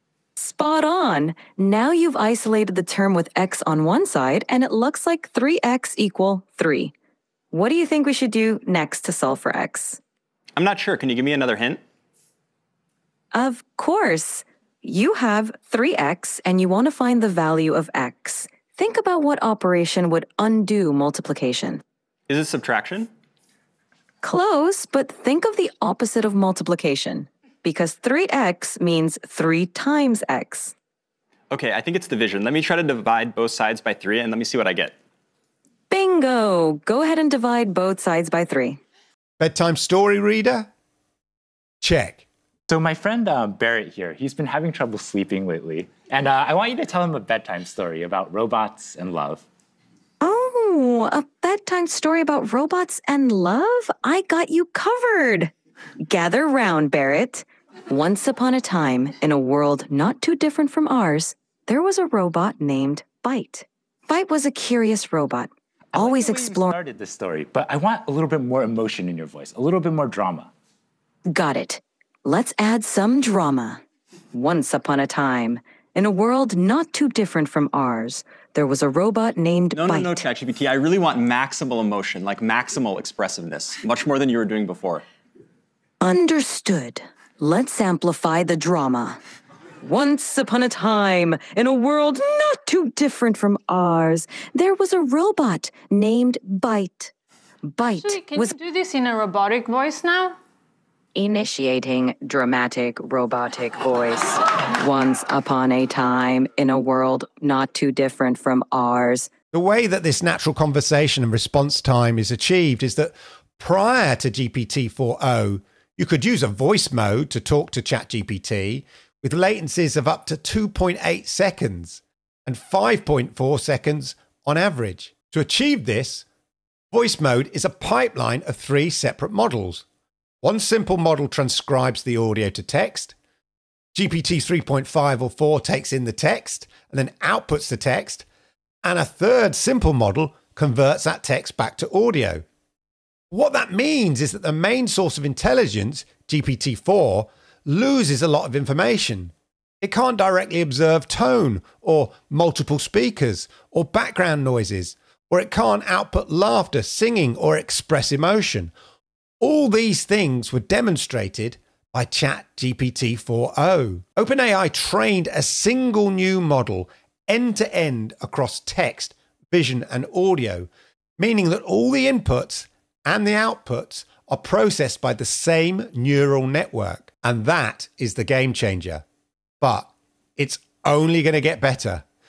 Spot on. Now you've isolated the term with x on one side, and it looks like 3x equal 3. What do you think we should do next to solve for x? I'm not sure. Can you give me another hint? Of course. You have 3x and you want to find the value of x. Think about what operation would undo multiplication. Is it subtraction? Close, but think of the opposite of multiplication because 3x means 3 times x. Okay, I think it's division. Let me try to divide both sides by three and let me see what I get. Bingo! Go ahead and divide both sides by 3. Bedtime story reader? Check. So my friend uh, Barrett here, he's been having trouble sleeping lately. And uh, I want you to tell him a bedtime story about robots and love. Oh, a bedtime story about robots and love? I got you covered. Gather round, Barrett. Once upon a time, in a world not too different from ours, there was a robot named Byte. Byte was a curious robot, always like the way you exploring. started this story, but I want a little bit more emotion in your voice, a little bit more drama. Got it. Let's add some drama. Once upon a time, in a world not too different from ours, there was a robot named No, Byte. no, no, ChatGPT. I really want maximal emotion, like maximal expressiveness, much more than you were doing before. Understood. Let's amplify the drama. Once upon a time, in a world not too different from ours, there was a robot named Byte. Byte Actually, can was you do this in a robotic voice now? Initiating dramatic robotic voice. Once upon a time, in a world not too different from ours, The way that this natural conversation and response time is achieved is that prior to GPT 4o, you could use a voice mode to talk to ChatGPT with latencies of up to 2.8 seconds and 5.4 seconds on average. To achieve this, voice mode is a pipeline of three separate models. One simple model transcribes the audio to text. GPT 3.5 or 4 takes in the text and then outputs the text. And a third simple model converts that text back to audio. What that means is that the main source of intelligence, GPT 4, loses a lot of information. It can't directly observe tone or multiple speakers or background noises, or it can't output laughter, singing, or express emotion. All these things were demonstrated by ChatGPT 4o. OpenAI trained a single new model end to end across text, vision, and audio, meaning that all the inputs and the outputs are processed by the same neural network. And that is the game changer. But it's only going to get better